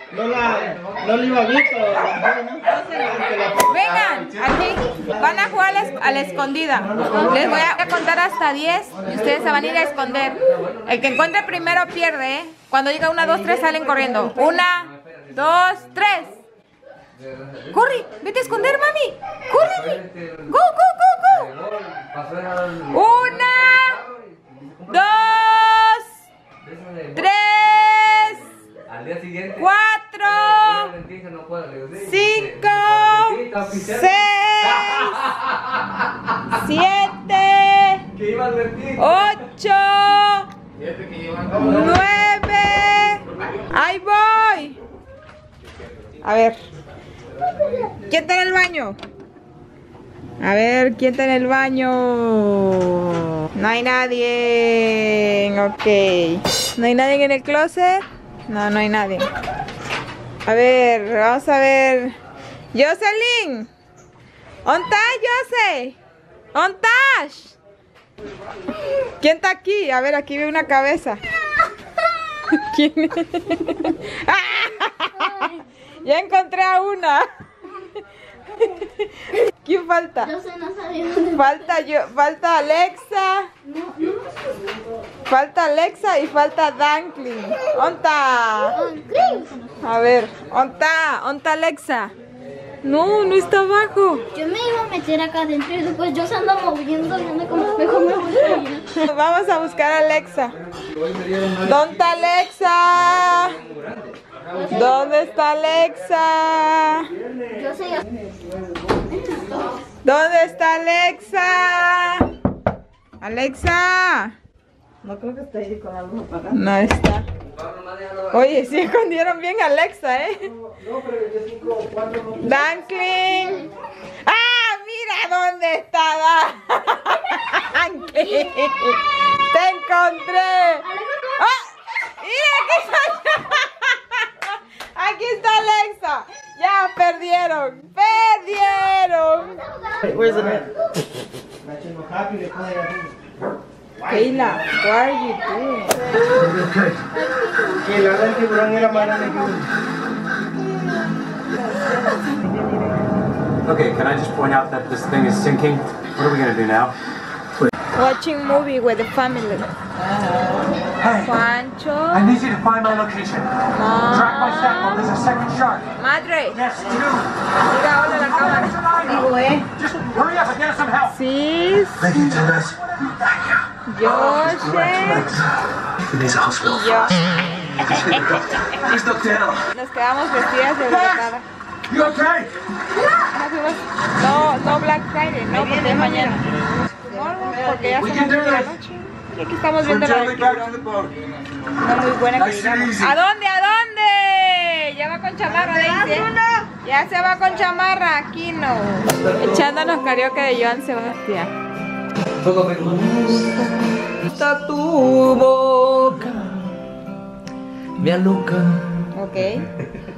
No la. Vengan, aquí van a jugar a la, escondida. Les voy a contar hasta 10 y ustedes se van a ir a esconder. El que encuentre primero pierde, ¿eh? Cuando diga una, dos, tres, salen corriendo. Una, dos, tres. ¡Corre! ¡Vete a esconder, mami! ¡Corre! ¡Go, go, go, go! Una, dos, seis, siete, ocho, nueve. Ahí voy. A ver. ¿Quién está en el baño? A ver, ¿quién está en el baño? No hay nadie. Ok. ¿No hay nadie en el closet? No, no hay nadie. A ver, vamos a ver. Jocelyn. ¿Ontas, Jose? ¿Ontas? ¿Quién está aquí? A ver, aquí veo una cabeza. ¿Quién es? ya encontré a una. ¿Quién falta? Yo sé, no sabía dónde Falta yo, falta Alexa. Falta Alexa y falta Dankling. ¿Onta? A ver, ¿onta? ¿Onta Alexa? No, no está abajo. Yo me iba a meter acá adentro y después yo se anda moviendo y como espejo me voy. Vamos a buscar a Alexa. ¿Dónde está Alexa? ¿Dónde está Alexa? Yo sé, yo ¿Dónde está Alexa? Alexa. No creo que esté ahí con la luz apagada. No está. Oye, sí escondieron bien a Alexa, ¿eh? Dankling. ¡Ah! Mira dónde está Dankling. Te encontré. ¡Ah! Mira, aquí está. Aquí está Alexa. Ya perdieron. Perdieron. Where's the net? Kayla, what are you doing? Que la verdad el tiburón era más grande que uno. Okay, can I just point out that this thing is sinking? What are we gonna do now? Watching movie with the family. Hey, Juancho. I need you to find my location. Track my sample. There's a second shark. Madre. Yes, two. Diga hola la cámara. Digo, eh. Just hurry up and get us some help. Sí, Thank you, Thomas. Hospital. y yo. Nos quedamos vestidas de okay? Nos fuimos. No, no Black Friday, no, porque es mañana. No, porque ya son de la noche. Y aquí estamos viendo la. No muy buena que digamos. ¿A dónde? ¿A dónde? Ya va con chamarra, Daisy. Ya se va con chamarra, aquí no. Echándonos karaoke de Joan Sebastián. Está tu boca, me aloca, Ok.